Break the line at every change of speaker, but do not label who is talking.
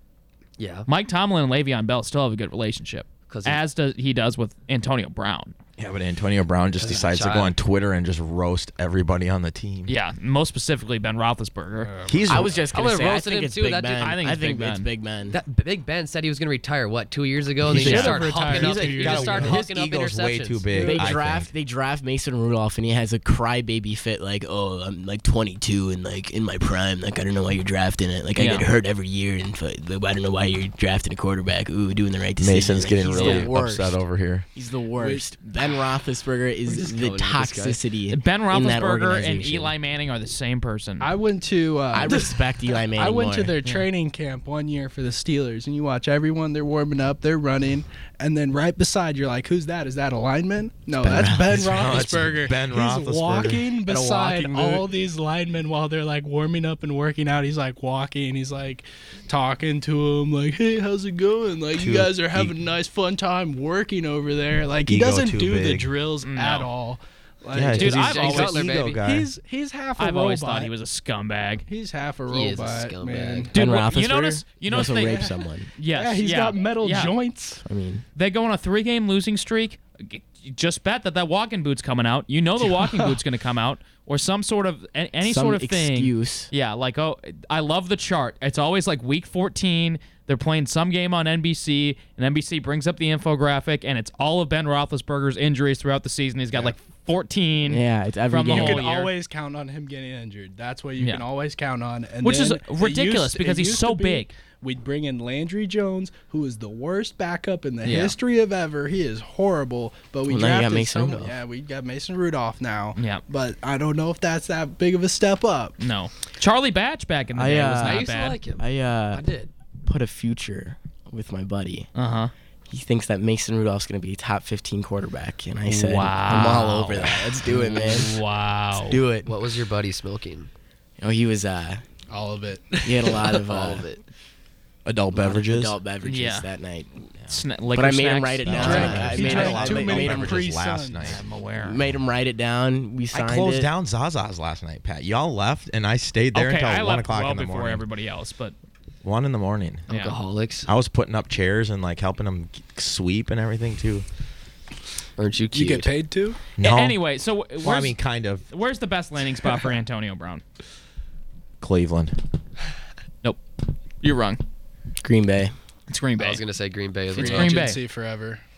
Yeah.
Mike Tomlin and Le'Veon Bell still have a good relationship,
'Cause he-
as does he does with Antonio Brown.
Yeah, but Antonio Brown just decides to
child.
go on Twitter and just roast everybody on the team.
Yeah, most specifically Ben Roethlisberger.
He's
I was just
I
gonna
would've
say I
roasted
think
him
it's
too.
Big
That dude-
Ben.
I think it's Big
it's
Ben.
Big Ben.
That Big Ben said he was going to retire what two years ago, and then he
should
just
have
started
retired
hawking up.
two
He
years
just
ago.
started
His
hawking up
ego's way
interceptions.
too big.
They
I
draft
think.
they draft Mason Rudolph and he has a crybaby fit like oh I'm like 22 and like in my prime like I don't know why you're drafting it like I
Yeah.
get hurt every year and fu- like, I don't know why you're drafting a quarterback ooh doing the right decision
Mason's
Like,
getting
he's the
really
worst.
upset over here.
he's the worst Ben Roethlisberger is the
going with this guy.
toxicity
Ben
in that
Roethlisberger and
organization.
Eli Manning are the same person.
I went to uh,
I respect Eli Manning
I went to
more.
their training camp one year for the Steelers, and you watch everyone. They're warming up, they're running, and then right beside you're like, "Who's that? Is that a lineman? No, that's Ben
No, it's
Roethlisberger.
Ben Roethlisberger.
He's walking
At a
beside
walking
all these linemen while they're like warming up and working out. He's like walking, he's like talking to them, like, "Hey, how's it going? Like
Too
you guys are having
e-
a nice fun time working over there." Like he
Ego
doesn't
too
do the
big.
drills at all. Like,
Yeah,
Dude,
'cause
I've
he's,
always-
he's an ego
baby.
guy.
he's he's half a
I've
robot.
always thought he was a scumbag.
He's half a
He is a
robot,
scumbag.
man.
Ben
Dude, well,
Roethlisberger
you notice- you
he
notice
also
they-
raped someone
Yes,
yeah, he's
yeah,
got metal
yeah.
joints.
I mean
They go on a three-game losing streak. G- Just bet that that walking boot's coming out. You know the walking boot's going to come out, or some sort of a- any
Some
sort of thing.
excuse.
Yeah, like oh, I love the chart. It's always like week 14. They're playing some game on NBC, and NBC brings up the infographic, and it's all of Ben Roethlisberger's injuries throughout the season. He's got like 14.
yeah it's every
From the
game
You
whole
can
year.
always count on him getting injured. That's what you
Yeah.
can always count on. And
Which is
then it
ridiculous
used-
because
it
he's
used
so
to be
big.
We'd bring in Landry Jones, who is the worst backup in the
Yeah.
history of ever. He is horrible. But we
Well, now you got
drafted
Mason
someone-
Rudolph.
Yeah, we got Mason Rudolph now.
Yeah.
But I don't know if that's that big of a step up.
No, Charlie Batch back in the
I,
day was
uh,
not
I used
bad.
to like him.
I uh
I did.
put a future with my buddy
uh huh.
he thinks that Mason Rudolph's going to be a top 15 quarterback. And I said, I'm
Wow.
all over that. Let's do it, man.
Wow.
Do it.
What was your buddy smoking?
Oh, he was, uh,
All of it.
he had a lot of, uh,
All of it.
Adult beverages.
adult beverages
Yeah.
that night.
Sna-
But
liquor
I made him
snacks?
write it
No,
down.
Drank-
I
he
made,
drank
I
too
made-
many
made him,
pre-suns.
last night.
I'm aware.
made him write it down. We
I
signed
closed
it.
down Zaza's last night, Pat. Y'all left, and I stayed there
okay,
until
I
one
left
o'clock
well
in the
before
morning.
everybody else, but
One in the morning.
Yeah.
Alcoholics.
I was putting up chairs and like helping them sweep and everything too.
Aren't you
You
cute?
get paid to?
No.
anyway, so wh- where's,
well, I mean, kind of
where's the best landing spot for Antonio Brown?
Cleveland.
Nope, you're wrong.
Green Bay.
It's Green Bay.
I was going to say Green Bay. Is
It's
real.
Green Bay.
Agency forever.